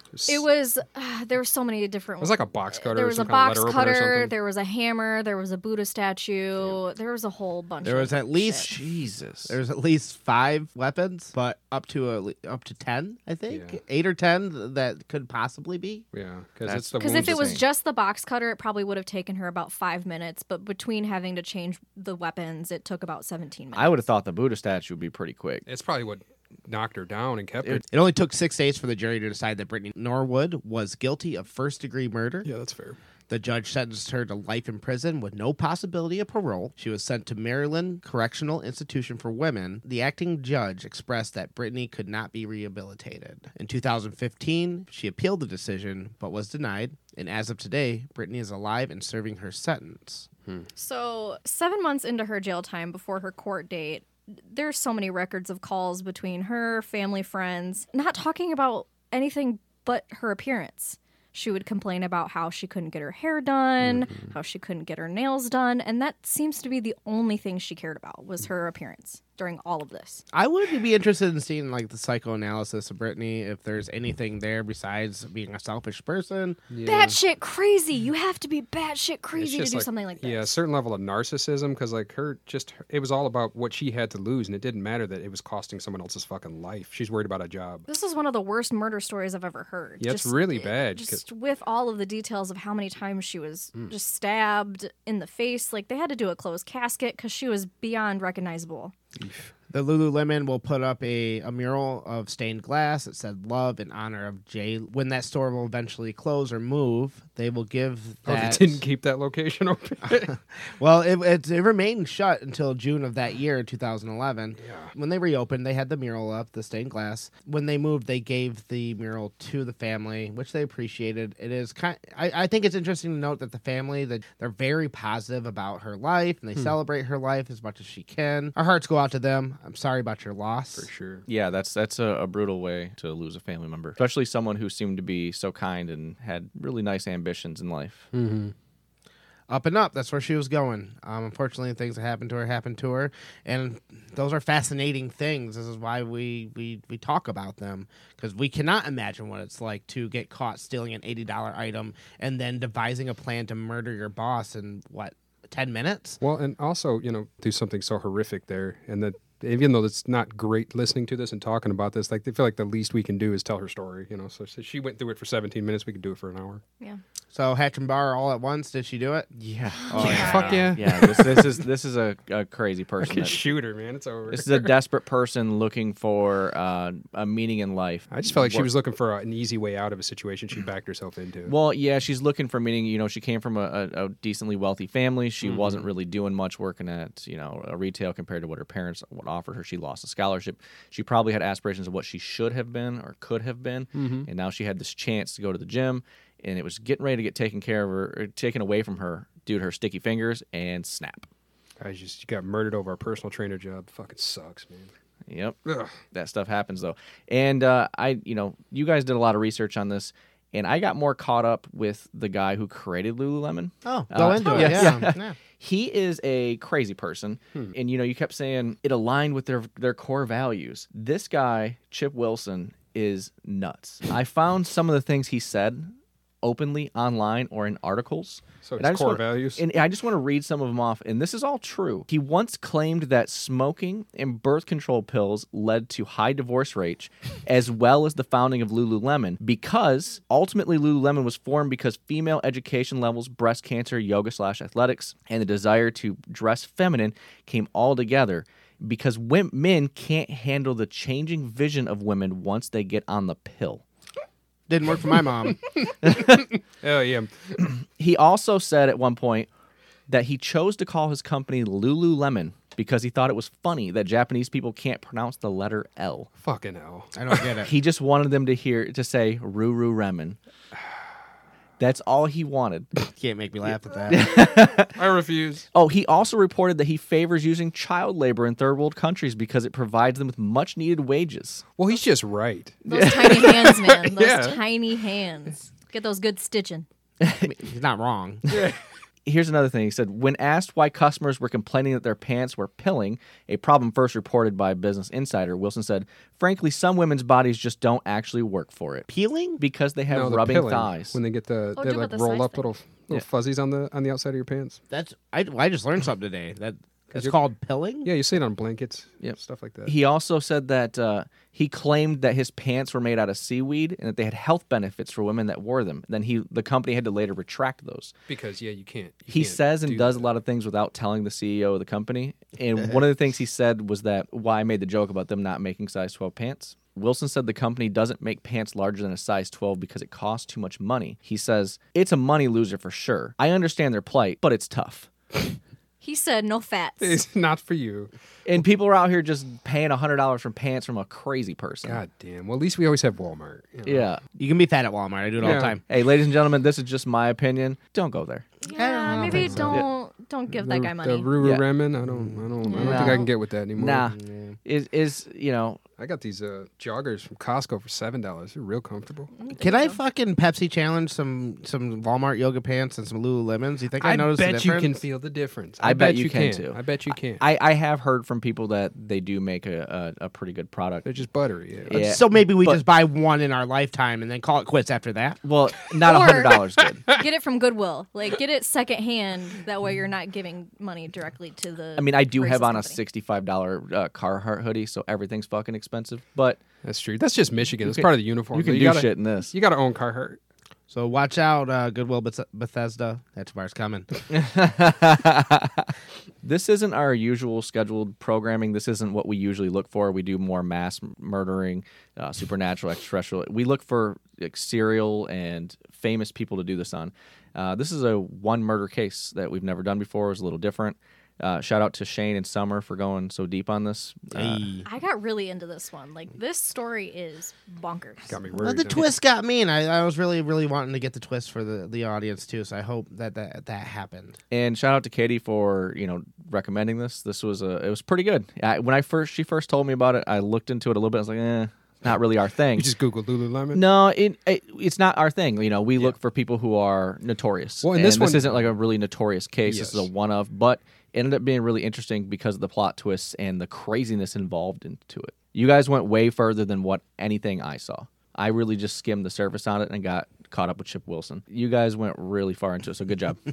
It was uh, there were so many different. It was like a box cutter. there or was a some kind box of letter opener Or cutter. something. There was a hammer. There was a Buddha statue. There was a whole bunch. There of was at least shit. Jesus. There's at least five weapons, but up to a, up to ten, I think, Yeah. eight or ten th- that could possibly be. yeah, because That's- it's the Because wounds if it that- was thing. just the box cutter, it probably would have taken her about five minutes. But between having to change the weapons, it took about seventeen minutes. I would have thought the Buddha statue would be pretty quick. it's probably what knocked her down and kept her. It only took six days for the jury to decide that Brittany Norwood was guilty of first degree murder. Yeah, that's fair. The judge sentenced her to life in prison with no possibility of parole. She was sent to Maryland Correctional Institution for Women. The acting judge expressed that Brittany could not be rehabilitated. In 2015, she appealed the decision but was denied. And as of today, Brittany is alive and serving her sentence. So, seven months into her jail time before her court date, there's so many records of calls between her, family, friends, not talking about anything but her appearance. She would complain about how she couldn't get her hair done, Mm-hmm. how she couldn't get her nails done, and that seems to be the only thing she cared about was her appearance during all of this. I would be interested in seeing like the psychoanalysis of Brittany if there's anything there besides being a selfish person. Batshit crazy! You have to be batshit crazy to do something like that. Yeah, a certain level of narcissism because like her just her- it was all about what she had to lose and it didn't matter that it was costing someone else's fucking life. She's worried about a job. This is one of the worst murder stories I've ever heard. Yeah, it's really bad, 'cause- Hmm. Just with all of the details of how many times she was just stabbed in the face, like they had to do a closed casket because she was beyond recognizable. The Lululemon will put up a, a mural of stained glass that said "Love in honor of Jay." When that store will eventually close or move, they will give Oh, they that. didn't keep that location open. well, it, it, it remained shut until June of that year, 2011. Yeah. When they reopened, they had the mural up, the stained glass. When they moved, they gave the mural to the family, which they appreciated. It is kind. I, I think it's interesting to note that the family that they're very positive about her life and they Hmm. celebrate her life as much as she can. Our hearts go out to them. I'm sorry about your loss. For sure. Yeah, that's that's a, a brutal way to lose a family member, especially someone who seemed to be so kind and had really nice ambitions in life. Hmm. up and up. That's where she was going. Um, unfortunately, things that happened to her happened to her, and those are fascinating things. This is why we we, we talk about them because we cannot imagine what it's like to get caught stealing an eighty dollar item and then devising a plan to murder your boss in what ten minutes. Well, and also, you know, do something so horrific there, and that even though it's not great listening to this and talking about this, like they feel like the least we can do is tell her story, you know. So, so she went through it for 17 minutes. We could do it for an hour. Yeah. So Hatch and Bar all at once. Did she do it? Yeah. Fuck Oh, yeah. Yeah, this, this is this is a, a crazy person. Fucking that- shoot her, man. It's over. this is a desperate person looking for uh, a meaning in life. I just felt like she was looking for a, an easy way out of a situation she backed herself into. Well, yeah, she's looking for meaning. You know, she came from a, a, a decently wealthy family. She wasn't really doing much working at, you know, a retail compared to what her parents would offer her. She lost a scholarship. She probably had aspirations of what she should have been or could have been. And now she had this chance to go to the gym and it was getting ready to get taken care of her, or taken away from her due to her sticky fingers and snap. I just she got murdered over a personal trainer job. Fucking sucks, man. Yep. Ugh. that stuff happens though. And uh, I, you know, you guys did a lot of research on this, and I got more caught up with the guy who created Lululemon. Oh, go Uh, into it. yes. Yeah. yeah. He is a crazy person, Hmm. and you know, you kept saying it aligned with their their core values. This guy, Chip Wilson, is nuts. I found some of the things he said openly online or in articles. So And it's I just core wanna- values? and I just want to read some of them off. And this is all true. He once claimed that smoking and birth control pills led to high divorce rates, as well as the founding of Lululemon, because ultimately Lululemon was formed because female education levels, breast cancer, yoga slash athletics, and the desire to dress feminine came all together. because wom- men can't handle the changing vision of women once they get on the pill. Didn't work for my mom. Oh yeah, He also said at one point that he chose to call his company Lululemon because he thought it was funny that Japanese people can't pronounce the letter L. fucking hell. I don't get it. He just wanted them to hear to say Ruru Ramen. That's all he wanted. Can't make me laugh at that. I refuse. Oh, he also reported that he favors using child labor in third world countries because it provides them with much needed wages. Well, he's just right. Those tiny hands, man. Those Yeah. tiny hands. Get those good stitching. I mean, he's not wrong. Here's another thing he said when asked why customers were complaining that their pants were pilling, a problem first reported by Business Insider, Wilson said, Frankly, some women's bodies just don't actually work for it Peeling? because they have No, the rubbing pilling, thighs. when they get the Oh, they do like with the roll size up thing. little little Yeah. fuzzies on the on the outside of your pants. That's I. well, I just learned something today. That it's you're- called pilling. Yeah, you see it on blankets. Yep. stuff like that. he also said that uh, he claimed that his pants were made out of seaweed and that they had health benefits for women that wore them. Then he, the company had to later retract those. because yeah, you can't. you he can't says and do does that. a lot of things without telling the CEO of the company. And one of the things he said was that why I made the joke about them not making size 12 pants. Wilson said the company doesn't make pants larger than a size 12 because it costs too much money. He says, It's a money loser for sure. I understand their plight, but it's tough. He said no fats. It's not for you. And people are out here just paying $100 for pants from a crazy person. God damn. Well, at least we always have Walmart. you know. Yeah. You can be fat at Walmart. I do it all Yeah. the time. Hey, ladies and gentlemen, this is just my opinion. Don't go there. Yeah, maybe don't don't give that The- guy money. The Ruru Yeah. Ramen, I don't, I don't, I don't think I can get with that anymore. Nah. Is is you know I got these uh, joggers from Costco for seven dollars. They're real comfortable. Can I fucking Pepsi challenge some some Walmart yoga pants and some Lululemons? You think I, noticed the bet you difference? can feel the difference. I bet you can, too. I bet you can. I, I have heard from people that they do make a, a, a pretty good product. They're just buttery. Yeah. So maybe we But- just buy one in our lifetime and then call it quits after that. Well, not a Or- hundred dollars good. Get it from Goodwill. Like get it secondhand. That way you're not giving money directly to the. I mean, I do racist have on a company. sixty-five dollar uh, Carhartt hoodie, so everything's fucking expensive. But That's true. That's just Michigan. It's can- part of the uniform. you can but do gotta, shit in this. You got to own Carhartt. So watch out, uh, Goodwill Beth- Bethesda. That tomorrow's coming. This isn't our usual scheduled programming. This isn't what we usually look for. We do more mass m- murdering, uh, supernatural, extraterrestrial. We look for like, serial and famous people to do this on. Uh, this is a one murder case that we've never done before. It was a little different. Uh, shout out to Shane and Summer for going so deep on this. Uh, Hey. I got really into this one. Like this story is bonkers. Got me Well, worried. the now. twist got me, and I, I was really, really wanting to get the twist for the, the audience too. So I hope that that, that happened. and shout out to Katie for you know recommending this. This was a it was pretty good. I, when I first she first told me about it, I looked into it a little bit. I was like, eh, not really our thing. You just Google Lululemon. No, it, it it's not our thing. You know, we look for people who are notorious. Well, and and this one- isn't like a really notorious case. This is Yes. a one of, but it ended up being really interesting because of the plot twists and the craziness involved into it. You guys went way further than what anything I saw. I really just skimmed the surface on it and got caught up with Chip Wilson. You guys went really far into it, so good job.